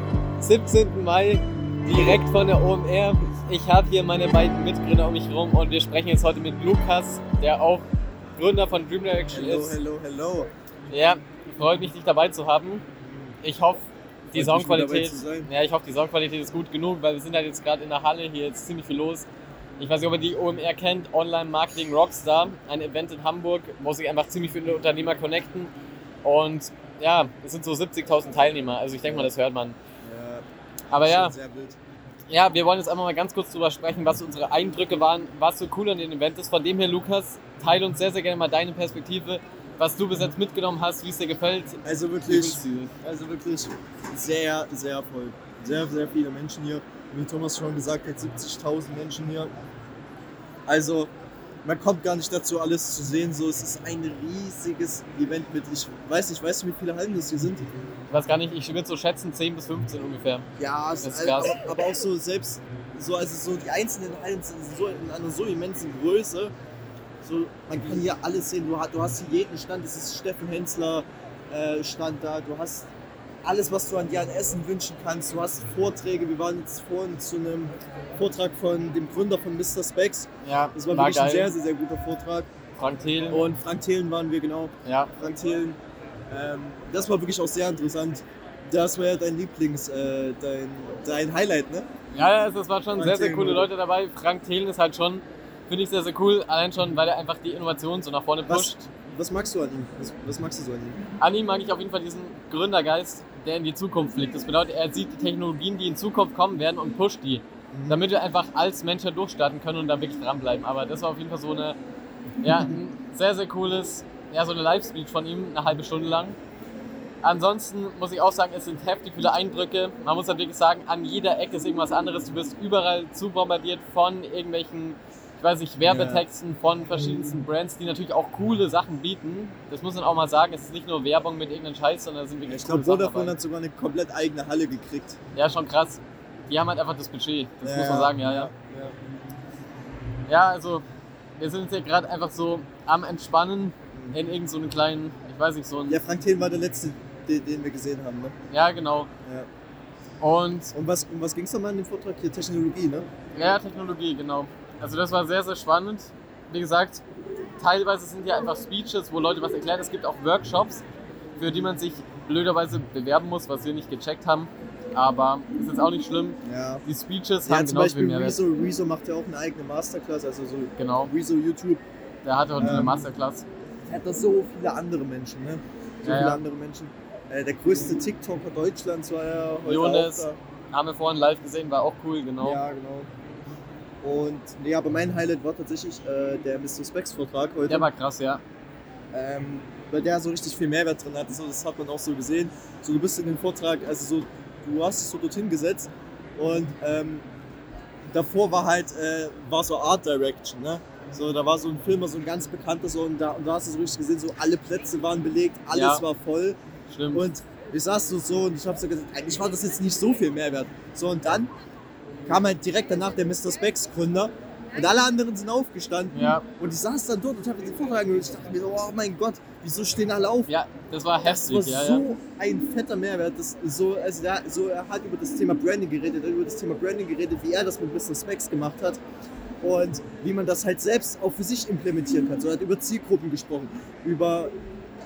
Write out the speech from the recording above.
17. Mai, direkt von der OMR. Ich habe hier meine beiden Mitgründer um mich herum und wir sprechen jetzt heute mit Lukas, der auch Gründer von Dream Direction Hello, ist. hello, hello. Ja, freut mich, dich dabei zu haben. Ich hoffe, die Freut Soundqualität, ja, ich hoffe, die Soundqualität ist gut genug, weil wir sind halt jetzt gerade in der Halle, hier ist ziemlich viel los. Ich weiß nicht, ob ihr die OMR kennt, Online Marketing Rockstar, ein Event in Hamburg, wo sich einfach ziemlich viele Unternehmer connecten. Und ja, es sind so 70.000 Teilnehmer, also ich denke mal, das hört man. Ja, Aber ja, ja, wir wollen jetzt einfach mal ganz kurz drüber sprechen, was unsere Eindrücke waren, was so cool an dem Event ist. Von dem her, Lukas, teile uns sehr, sehr gerne mal deine Perspektive, was du bis jetzt mitgenommen hast, wie es dir gefällt. Also wirklich, also wirklich sehr, sehr voll. Sehr, sehr viele Menschen hier. Wie Thomas schon gesagt hat, 70.000 Menschen hier. Also, man kommt gar nicht dazu, alles zu sehen. So, es ist ein riesiges Event mit, ich weiß nicht, weißt du, wie viele Hallen das hier sind? Ich weiß gar nicht, ich würde so schätzen 10 bis 15 ungefähr. Ja, Das ist ist krass. aber, aber auch so selbst, so, also so die einzelnen Hallen sind so in einer so immensen Größe. So, man kann hier alles sehen. Du, hast- du hast hier jeden Stand. Es ist Steffen Hensler äh, Stand da. Du hast alles, was du an dir an Essen wünschen kannst. Du hast Vorträge. Wir waren jetzt vorhin zu einem Vortrag von dem Gründer von Mr. Specs. Ja, Das war, war wirklich ein sehr, geil. sehr, sehr guter Vortrag. Frank Thelen. Und Frank Thelen waren wir genau. Ja, Frank Thelen. Ähm, das war wirklich auch sehr interessant. Das war ja dein Lieblings, äh, dein, dein Highlight, ne? ja, es waren schon Frank sehr, sehr Thelen, coole? Leute dabei. Frank Thelen ist halt schon, finde ich sehr, sehr cool. Allein schon, weil er einfach die Innovation so nach vorne pusht. Was, was magst du an ihm? Was, was magst du so an ihm? An ihm mag ich auf jeden Fall diesen Gründergeist, der in die Zukunft fliegt. Das bedeutet, er sieht die Technologien, die in Zukunft kommen werden und pusht die. Mhm. Damit wir einfach als Menschen durchstarten können und da wirklich dranbleiben. Aber das war auf jeden Fall so eine, ja, ein sehr, sehr cooles, ja, so eine Live-Speech von ihm, eine halbe Stunde lang. Ansonsten muss ich auch sagen, es sind heftig viele Eindrücke. Man muss halt wirklich sagen, an jeder Ecke ist irgendwas anderes. Du wirst überall zu bombardiert von irgendwelchen, weiß nicht, Werbetexten von verschiedensten Brands, die natürlich auch coole Sachen bieten. Das muss man auch mal sagen. Es ist nicht nur Werbung mit irgendeinem Scheiß, sondern es sind wirklich Ich coole glaube, Vodafone hat sogar eine komplett eigene Halle gekriegt. Ja, schon krass. Die haben halt einfach das Budget. Das Ja, muss man sagen, ja, ja. ja. Ja, also wir sind jetzt hier gerade einfach so am Entspannen in irgendeinem so einen kleinen, ich weiß nicht, so ein. Ja, Frank Thelen war der letzte, den, den wir gesehen haben. Ne? Ja, genau. Ja. Und Und was, um was ging es nochmal in dem Vortrag? Hier Technologie, ne? ja, Technologie, genau. Also das war sehr, sehr spannend. Wie gesagt, teilweise sind hier einfach Speeches, wo Leute was erklären. Es gibt auch Workshops, für die man sich blöderweise bewerben muss, was wir nicht gecheckt haben. Aber ist jetzt auch nicht schlimm. Ja. Die Speeches Ja, haben zum Beispiel. Rezo, Rezo macht ja auch eine eigene Masterclass, also so Genau, Rezo YouTube. der hatte heute eine Ähm, Masterclass. Er hat da so viele andere Menschen, ne? So Ja, viele ja. andere Menschen. Äh, der größte TikToker Deutschlands war ja heute Jonas. Haben wir vorhin live gesehen, war auch cool, genau. Ja, genau. Und nee, aber mein Highlight war tatsächlich äh, der Mr. Specs Vortrag heute. Der war krass, ja. ähm, weil der so richtig viel Mehrwert drin hat. So, das hat man auch so gesehen. So, du bist in dem Vortrag, also so, du hast dich so dorthin gesetzt und ähm, davor war halt, äh, war so Art Direction, ne? So, da war so ein Filmer, so ein ganz bekannter, so, und da, und da hast du so richtig gesehen, so alle Plätze waren belegt, alles Ja. war voll. Stimmt. Und ich saß so, so und ich habe so gesagt, eigentlich war das jetzt nicht so viel Mehrwert. So, und dann kam halt direkt danach der Mr. Specs Gründer und alle anderen sind aufgestanden. ja, Und ich saß dann dort und habe den Vortrag angehört. Ich dachte mir so, oh mein Gott, wieso stehen alle auf? ja, das war das war heftig, ja, so ja. ein fetter Mehrwert. Das so, also der, so, er hat über das Thema Branding geredet, er hat über das Thema Branding geredet, wie er das mit Mr. Specs gemacht hat und wie man das halt selbst auch für sich implementieren kann. So er hat über Zielgruppen gesprochen, über,